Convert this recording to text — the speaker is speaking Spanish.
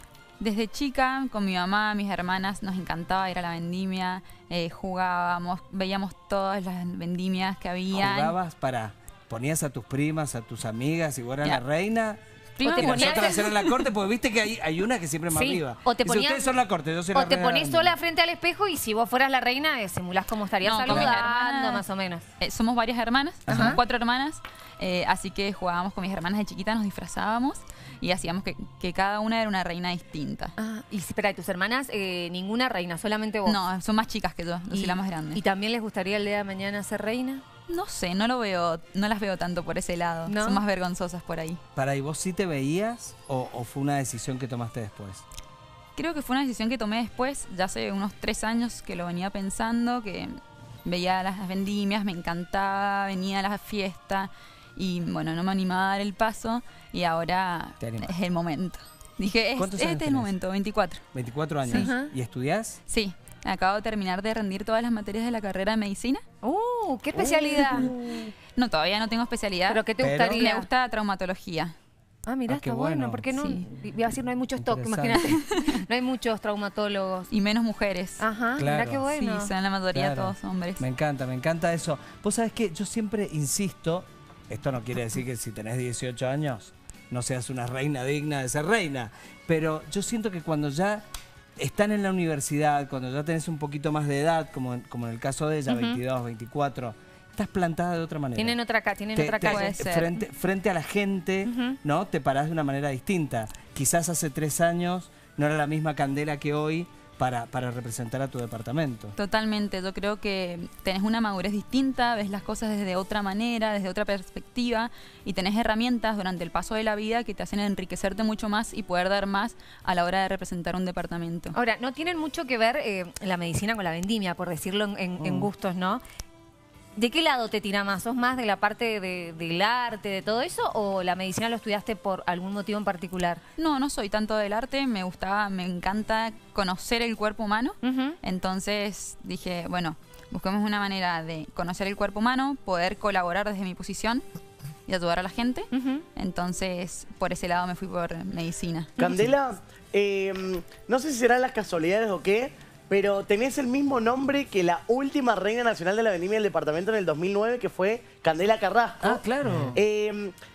desde chica con mi mamá, mis hermanas, nos encantaba ir a la vendimia, eh, jugábamos, veíamos todas las vendimias que había. ¿Jugabas para, ponías a tus primas, a tus amigas y vos eras la reina? Primero O te ponías- eran la corte, porque viste que hay, hay una que siempre es más Sí, arriba. o te ponías- ustedes son la corte, yo soy la O te pones sola vendimia". frente al espejo y si vos fueras la reina, eh, simulás como estarías No, saludando, hermanas. más o menos. Eh, somos varias hermanas, Ajá. somos cuatro hermanas, eh, así que jugábamos con mis hermanas de chiquita, nos disfrazábamos y hacíamos que, que cada una era una reina distinta. Ah, y espera, ¿y tus hermanas, eh, ninguna reina, solamente vos? No, son más chicas que yo, yo soy la más grande. ¿Y también les gustaría el día de mañana ser reina? No sé, no lo veo, no las veo tanto por ese lado. ¿No? Son más vergonzosas por ahí. ¿Para y vos sí te veías o, o fue una decisión que tomaste después? Creo que fue una decisión que tomé después, ya hace unos tres años que lo venía pensando, que veía las vendimias, me encantaba, venía a la fiesta y bueno, no me animaba a dar el paso y ahora es el momento. Dije, es- ¿Cuántos este años es el momento, 24. 24 años. ¿Y estudiás? Sí, acabo de terminar de rendir todas las materias de la carrera de medicina. ¡Uh! ¿Qué especialidad? No, hay no tengo especialidad. ¿Pero qué te Pero- gustaría? Me gusta traumatología. Ah, mirá, Ah, está bueno. bueno. ¿Por qué no? Sí. Iba a decir, no hay mucho stock, imagínate. no hay muchos traumatólogos. Y menos mujeres. Ajá, Claro. qué bueno. Sí, son la mayoría Claro. todos hombres. Me encanta, me encanta eso. Vos sabés que yo siempre insisto, esto no quiere decir que si tenés 18 años no seas una reina digna de ser reina, pero yo siento que cuando ya están en la universidad, cuando ya tenés un poquito más de edad, como, en- como en el caso de ella, 22, 24, estás plantada de otra manera. Tienen otra, tienen Te- otra te-. Puede ser. frente, frente a la gente. ¿no? Te parás de una manera distinta. Quizás hace tres años no era la misma candela que hoy para, para representar a tu departamento. Totalmente, yo creo que tenés una madurez distinta, ves las cosas desde otra manera, desde otra perspectiva y tenés herramientas durante el paso de la vida que te hacen enriquecerte mucho más y poder dar más a la hora de representar un departamento. Ahora, no tienen mucho que ver eh, la medicina con la vendimia, por decirlo en, en- en Mm. gustos, ¿no? ¿De qué lado te tira más? ¿Sos más de la parte de- del arte, de todo eso? ¿O la medicina lo estudiaste por algún motivo en particular? No, no soy tanto del arte, me gustaba, me encanta conocer el cuerpo humano. Entonces dije, bueno, busquemos una manera de conocer el cuerpo humano, poder colaborar desde mi posición y ayudar a la gente. Entonces, por ese lado me fui por medicina. Candela, eh, no sé si serán las casualidades o qué, pero tenés el mismo nombre que la última reina nacional de la vendimia del departamento en el 2009, que fue Candela Carrasco. Ah, claro. Eh,